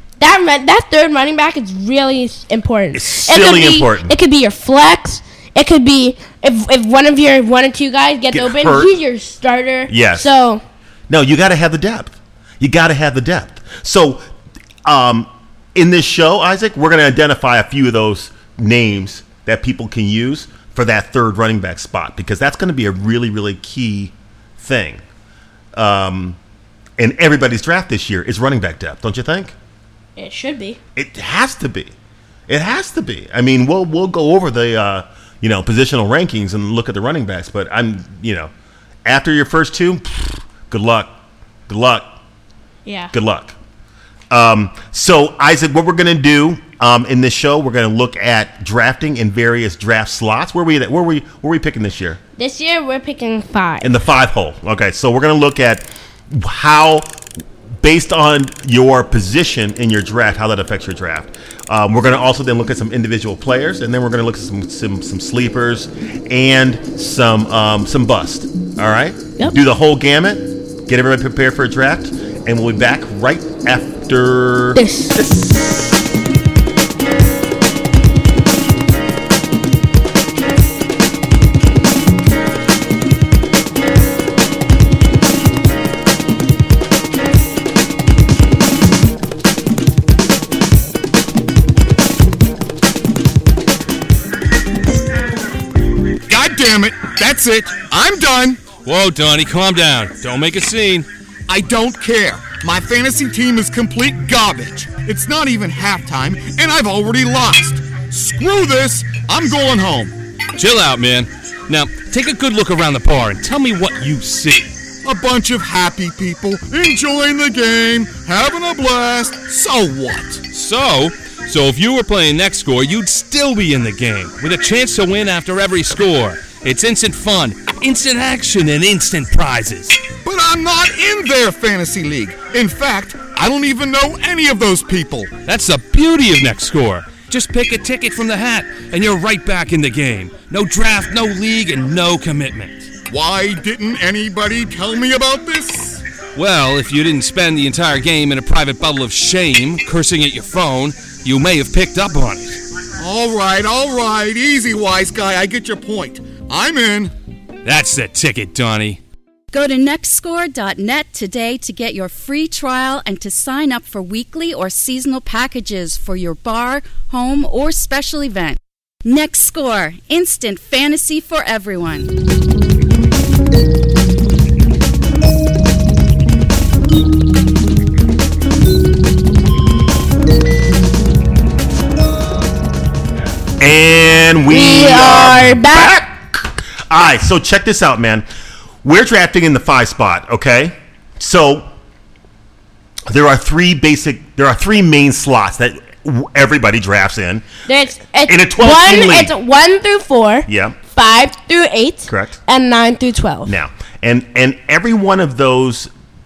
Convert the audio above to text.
that run, that third running back is really s- important. It's could silly be- important. It could be your flex. It could be if, if one of your one or two guys gets Get open, hurt. he's your starter. Yes. So No, you got to have the depth. You got to have the depth. So, um, in this show, Isaac, we're going to identify a few of those names that people can use for that third running back spot because that's going to be a really, really key thing. Um, and everybody's draft this year is running back depth, don't you think? it should be. It has to be. It has to be. I mean, we'll we'll go over the uh, you know positional rankings and look at the running backs, but I'm you know after your first two, pfft, good luck, good luck, Yeah. good luck. Um, so, Isaac, what we're going to do um, in this show, we're going to look at drafting in various draft slots. Where we at? Where we where we picking this year? This year we're picking five. In the five hole. Okay, so we're going to look at how, based on your position in your draft, how that affects your draft. Um, we're going to also then look at some individual players, and then we're going to look at some some, some sleepers and some um, some bust. All right. Yep. Do the whole gamut. Get everybody prepared for a draft, and we'll be back right after This. God damn it! That's it. I'm done. Whoa, Donnie, calm down. Don't make a scene. I don't care. My fantasy team is complete garbage. It's not even halftime, and I've already lost. Screw this. I'm going home. Chill out, man. Now, take a good look around the bar and tell me what you see. A bunch of happy people enjoying the game, having a blast. So what? So, so if you were playing next score, you'd still be in the game with a chance to win after every score. It's instant fun, instant action, and instant prizes. But I'm not in their fantasy league. In fact, I don't even know any of those people. That's the beauty of next score. Just pick a ticket from the hat, and you're right back in the game. No draft, no league, and no commitment. Why didn't anybody tell me about this? Well, if you didn't spend the entire game in a private bubble of shame, cursing at your phone, you may have picked up on it. All right, all right. Easy, wise guy. I get your point. I'm in. That's the ticket, Donnie. Go to nextscore.net today to get your free trial and to sign up for weekly or seasonal packages for your bar, home, or special event. NextScore, instant fantasy for everyone. And we, We are back. All right, so check this out, man. We're drafting in the five spot, okay? So there are three basic, there are three main slots that w- everybody drafts in. There's it's In a 12 one. team league. It's one through four. Yeah. Five through eight. Correct. And nine through twelve. Now, and and every one of those